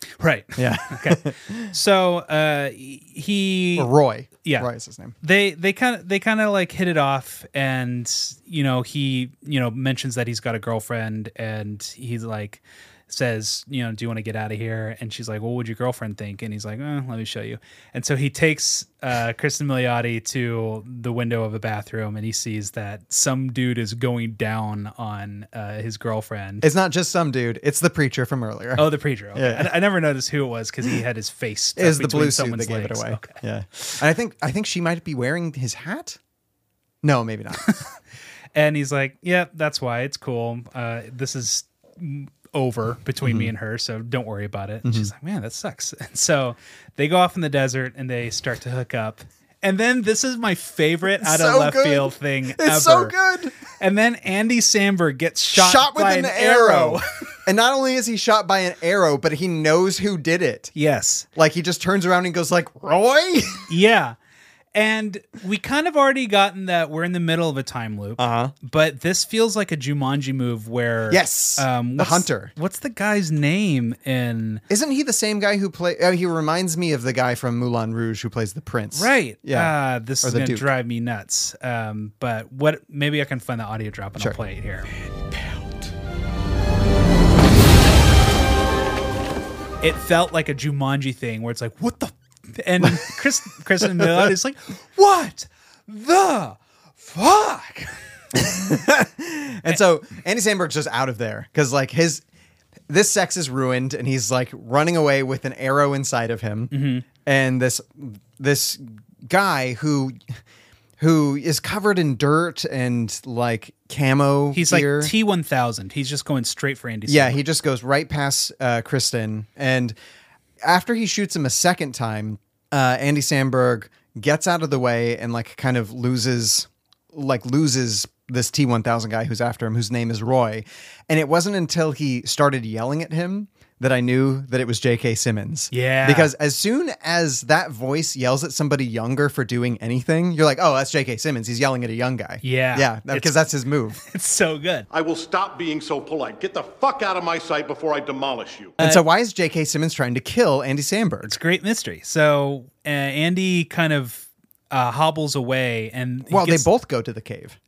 right Yeah. so uh he or Roy. Yeah. Roy is his name. they they kind of they kind of like hit it off and you know he you know mentions that he's got a girlfriend and he's like says, you know, do you want to get out of here? And she's like, well, what would your girlfriend think? And he's like, eh, let me show you. And so he takes uh, Kristen Milioti to the window of a bathroom and he sees that some dude is going down on uh, his girlfriend. It's not just some dude. It's the preacher from earlier. Oh, the preacher. Okay. Yeah. I, I never noticed who it was because he had his face. stuck It is the between blue suit someone's that gave it legs. away. Okay. Yeah, and I think I think she might be wearing his hat. No, maybe not. And he's like, "Yeah, that's why it's cool. Uh, this is mm, over between Mm-hmm. me and her, so don't worry about it." And she's like, "Man, that sucks." And so they go off in the desert and they start to hook up. And then this is my favorite out of so left good. field thing It's ever. so good. And then Andy Samberg gets shot, shot with by an, arrow. and not only is he shot by an arrow, but he knows who did it. yes. Like he just turns around and goes like, "Roy." Yeah. And we kind of already gotten that we're in the middle of a time loop. Uh-huh. But this feels like a Jumanji move where um, Yes, the what's- hunter. What's the guy's name in Isn't he the same guy who play? Oh, he reminds me of the guy from Moulin Rouge who plays the prince. Right. Yeah. Ah, this Or is the gonna Duke. drive me nuts. Um, but what? Maybe I can find the audio drop and I'll play it here. It felt like a Jumanji thing where it's like, what the? f-" And Chris, Chris and Millard is like, what the fuck? And so Andy Sandberg's just out of there because like his this sex is ruined, and he's like running away with an arrow inside of him, Mm-hmm. and this this guy who who is covered in dirt and like camo. He's gear. like T one thousand. He's just going straight for Andy. Yeah, Samberg. he just goes right past uh, Kristen, and after he shoots him a second time, uh, Andy Sandberg gets out of the way and like kind of loses, like loses this T one thousand guy who's after him, whose name is Roy. And it wasn't until he started yelling at him that I knew that it was J.K. Simmons. Yeah. because as soon as that voice yells at somebody younger for doing anything, you're like, oh, that's J.K. Simmons. He's yelling at a young guy. Yeah. yeah, It's- because that's his move. it's so good. I will stop being so polite. Get the fuck out of my sight before I demolish you. And so, why is J.K. Simmons trying to kill Andy Samberg? It's a great mystery. So uh, Andy kind of uh, hobbles away, and he Well, gets they both go to the cave.